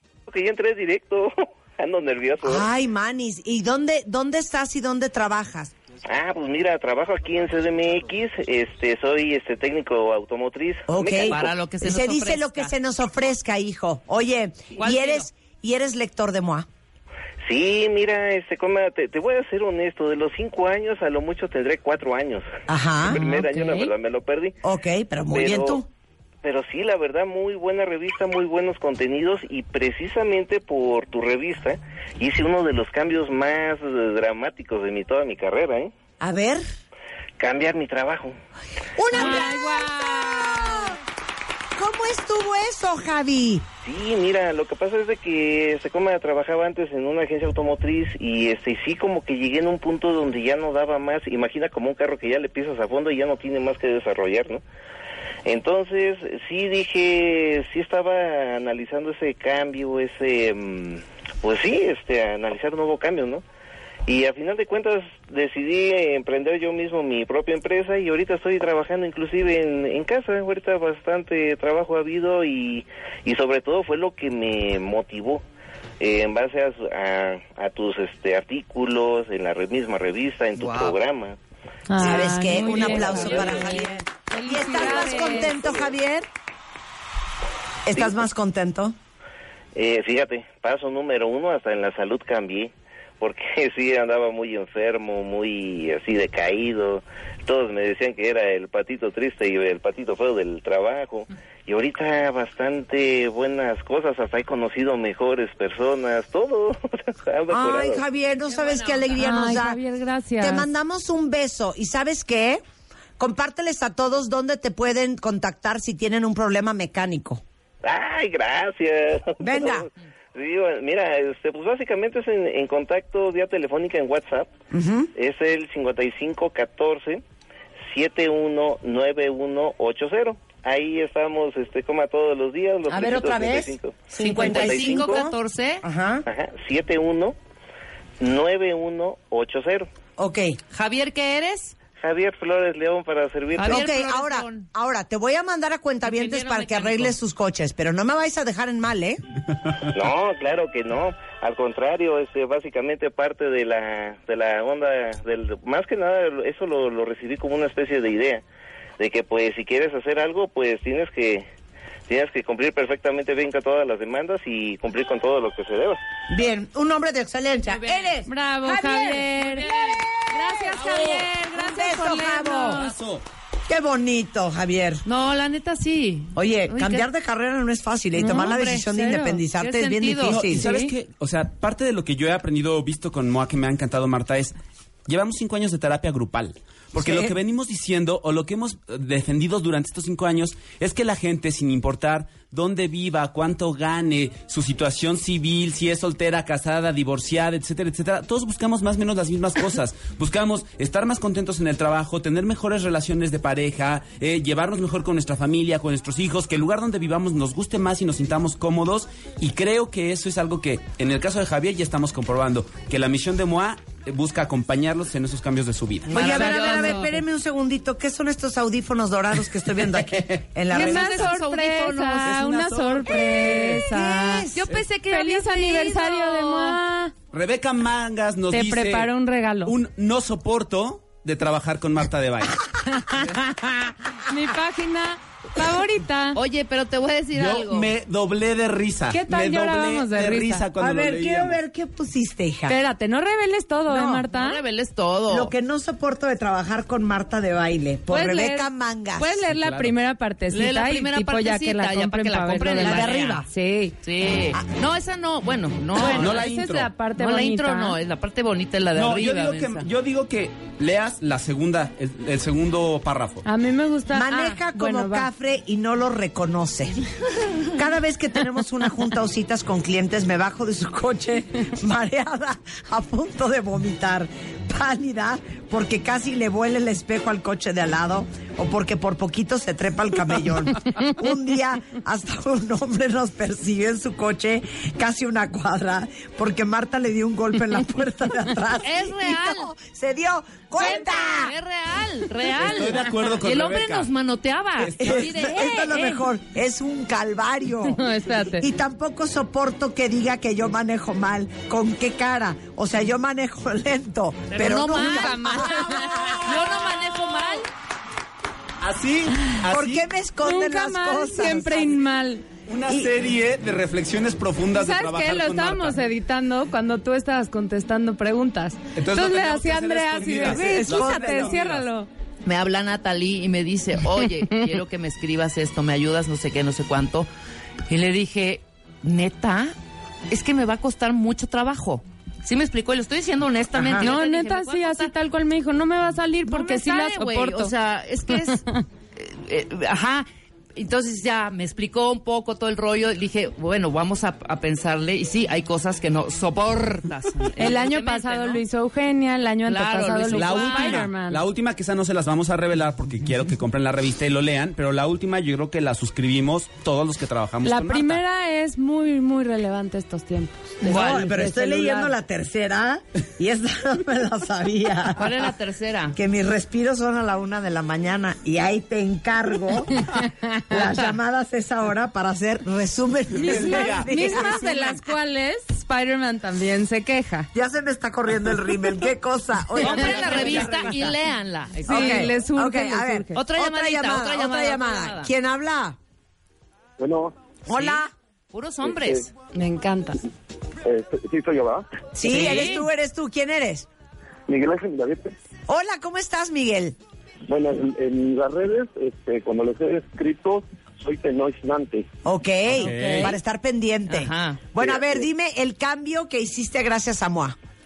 que ya entré directo. Ando nervioso. Ay, Manis, ¿y dónde, dónde estás y dónde trabajas? Ah, pues mira, trabajo aquí en CDMX. Este, soy este técnico automotriz. Ok. Mecánico. Para lo que se nos dice ofrezca. lo que se nos ofrezca, hijo. Oye, ¿Cuál y eres, y eres lector de MOA. Sí, mira, este, coma, te, te voy a ser honesto. De los cinco años, a lo mucho tendré cuatro años. Ajá. El primer año la ok. verdad me lo perdí. Ok, pero muy bien tú. Pero sí, la verdad, muy buena revista, muy buenos contenidos y precisamente por tu revista hice uno de los cambios más eh, dramáticos de mi toda mi carrera, ¿eh? A ver. Cambiar mi trabajo. ¡Un aplauso! ¿Cómo estuvo eso, Javi? Sí, mira, lo que pasa es de que se coma trabajaba antes en una agencia automotriz y este y sí como que llegué en un punto donde ya no daba más. Imagina como un carro que ya le pisas a fondo y ya no tiene más que desarrollar, ¿no? Entonces sí dije, sí estaba analizando ese cambio, ese, mm, pues sí, este, analizar un nuevo cambio, ¿no? Y a final de cuentas decidí emprender yo mismo mi propia empresa y ahorita estoy trabajando inclusive en, en casa. Ahorita bastante trabajo ha habido y, y sobre todo fue lo que me motivó eh, en base a, su- a- a tus este, artículos, en la re- misma revista, en tu programa. ¿Sabes qué? muy Un bien, aplauso Javier. para Javier. ¿Y estás más Felicidades. contento, Javier? ¿Estás más contento? Eh, fíjate, paso número uno, hasta en la salud cambié, porque sí andaba muy enfermo, muy así decaído. Todos me decían que era el patito triste y el patito feo del trabajo. Y ahorita bastante buenas cosas, hasta he conocido mejores personas, todo. Ando Ay, curado. Javier, no sabes qué alegría nos Ay, da. Javier, gracias. Te mandamos un beso. ¿Y sabes qué? Compárteles a todos dónde te pueden contactar si tienen un problema mecánico. Ay, gracias. Venga. Sí, bueno, mira, este, pues básicamente es en, en contacto vía telefónica en WhatsApp. Es el 5514-719180. Ahí estamos, este, coma todos los días. Los A ver, otra vez. 365. 55, 14. Ajá. Ajá, 719180. Ok. Javier, ¿qué eres? Javier Flores León para servirte. Javier ok, Flores ahora, León. ahora te voy a mandar a cuentavientes Ingeniero para que mecánico. arregles sus coches, pero no me vais a dejar en mal, ¿eh? No, claro que no. Al contrario, este, básicamente parte de la, de la onda, del, más que nada eso lo, lo recibí como una especie de idea, de que pues si quieres hacer algo, pues tienes que, tienes que cumplir perfectamente bien con todas las demandas y cumplir con todo lo que se deba. Bien, un hombre de excelencia. Eres. Bravo, Javier. Gracias, Javier. Gracias beso, por leernos. Paso. Qué bonito, Javier. No, la neta sí. Oye, Uy, cambiar qué- de carrera no es fácil ¿eh? y No, tomar la hombre, decisión de cero. independizarte ¿Qué es bien sentido? No, y difícil. sabes Sí. que, o sea, parte de lo que yo he aprendido, visto con Moa, que me ha encantado, Marta, es llevamos cinco años de terapia grupal. Porque Sí. lo que venimos diciendo o lo que hemos eh, defendido durante estos cinco años es que la gente, sin importar dónde viva, cuánto gane, su situación civil, si es soltera, casada, divorciada, etcétera, etcétera, todos buscamos más o menos las mismas cosas. Buscamos estar más contentos en el trabajo, tener mejores relaciones de pareja, eh, llevarnos mejor con nuestra familia, con nuestros hijos, que el lugar donde vivamos nos guste más y nos sintamos cómodos. Y creo que eso es algo que, en el caso de Javier, ya estamos comprobando, que la misión de MOA eh, busca acompañarlos en esos cambios de su vida. Oye, a ver, a ver, a ver, Maravilloso. espérenme un segundito. ¿Qué son estos audífonos dorados que estoy viendo aquí en la ¿Qué revista? más? Una esos audífonos, sorpresa, es una una sorpresa. ¿Qué es? Yo pensé que ya Feliz habías aniversario ido. de Moa. Rebeca Mangas nos Te dice... preparo un regalo. Un no soporto de trabajar con Marta de Baile. Mi página favorita. Oye, pero te voy a decir Yo algo. me doblé de risa. ¿Qué tal me doblé llorábamos de risa? cuando a lo ver, quiero leíamos. ver qué pusiste, hija. Espérate, no reveles todo, ¿eh, No, Marta? No reveles todo. Lo que no soporto de trabajar con Marta de baile por Puedes Rebeca leer- Mangas. Puedes leer la claro. primera partecita Lee la y primera tipo ya que la partecita, ya para compren que la pa' verlo compren en la de manera. arriba. Sí. Sí. No, esa no. Bueno, no. Bueno, no, la Ah, Esa intro. es la parte no, la bonita. intro no. Es la parte bonita, es la de No, arriba. yo, digo Benza. que, yo digo que leas la segunda, el, el segundo párrafo. A mí me gusta. Maneja ah, como bueno, va. CAF Mafre y no lo reconoce. Cada vez que tenemos una junta o citas con clientes, me bajo de su coche mareada, a punto de vomitar, pálida, porque casi le vuela el espejo al coche de al lado o porque por poquito se trepa al camellón. Un día hasta un hombre nos persiguió en su coche casi una cuadra porque Marta le dio un golpe en la puerta de atrás. Es Y real. no se dio cuenta. Es real, real. Estoy de acuerdo con Y el hombre Rebeca. nos manoteaba. Así de, Esto "Eh, es lo eh". mejor, es un calvario. No, espérate. Y tampoco soporto que diga que yo manejo mal. ¿Con qué cara? O sea, yo manejo lento, pero, no nunca mal. Yo no manejo mal. Así, ¿Ah, así. ¿Por qué me esconden Nunca las mal, cosas? siempre in mal. Una Y- serie de reflexiones profundas de ¿Sabes trabajar qué? Lo con Marta. estábamos editando cuando tú estabas contestando preguntas. Entonces, Entonces, lo le tenemos que hacía a hacer Andrea así de, escondidas. "Ve, Escondidas. escúchate, Escondidas. ciérralo. Me habla Natalie y me dice, oye, quiero que me escribas esto, me ayudas, no sé qué, no sé cuánto. Y le dije, neta, es que me va a costar mucho trabajo. Sí me explicó, y lo estoy diciendo honestamente. No, le dije, neta, "Me va a sí, así costar tal cual me dijo, no me va a salir porque me sí la sale, güey. soporto. O sea, es que es. eh, eh, ajá. Entonces ya me explicó un poco todo el rollo. Dije, bueno, vamos a, a pensarle. Y sí, hay cosas que no soportas. el año Evidentemente, pasado ¿no? lo hizo Eugenia, el año Claro, antepasado lo lo hizo hizo La Wow. última, Spider-Man. la última quizá no se las vamos a revelar porque quiero que compren la revista y lo lean, pero la última yo creo que la suscribimos todos los que trabajamos La con Marta. primera es muy, muy relevante estos tiempos. De- No, de pero estoy celular. leyendo la tercera y esta no me la sabía. ¿Cuál es la tercera? Que mis respiros son a la una de la mañana y ahí te encargo las llamadas a esa hora para hacer resumen. del día. Mismas, mismas de las cuales Spider-Man también se queja. Ya se me está corriendo el rímel, qué cosa. Oigan, Compren la oigan, revista y léanla. Sí, Ok, le surge, ok, le a ver, surge. Otra llamadita, llamada, otra llamada, otra llamada. llamada. ¿Quién habla? Bueno, Hola. Puros hombres. Me encanta. eh, sí, soy yo, ¿verdad? Sí, Sí. eres tú, eres tú. ¿Quién eres? Miguel Ángel Milavete. Hola, ¿cómo estás, Miguel? Bueno, en, en las redes, este, cuando les he escrito, soy tenoizante. Ok, para estar pendiente. Ajá. Bueno, a Mira, ver, eh, dime el cambio que hiciste gracias a Moa. Eh,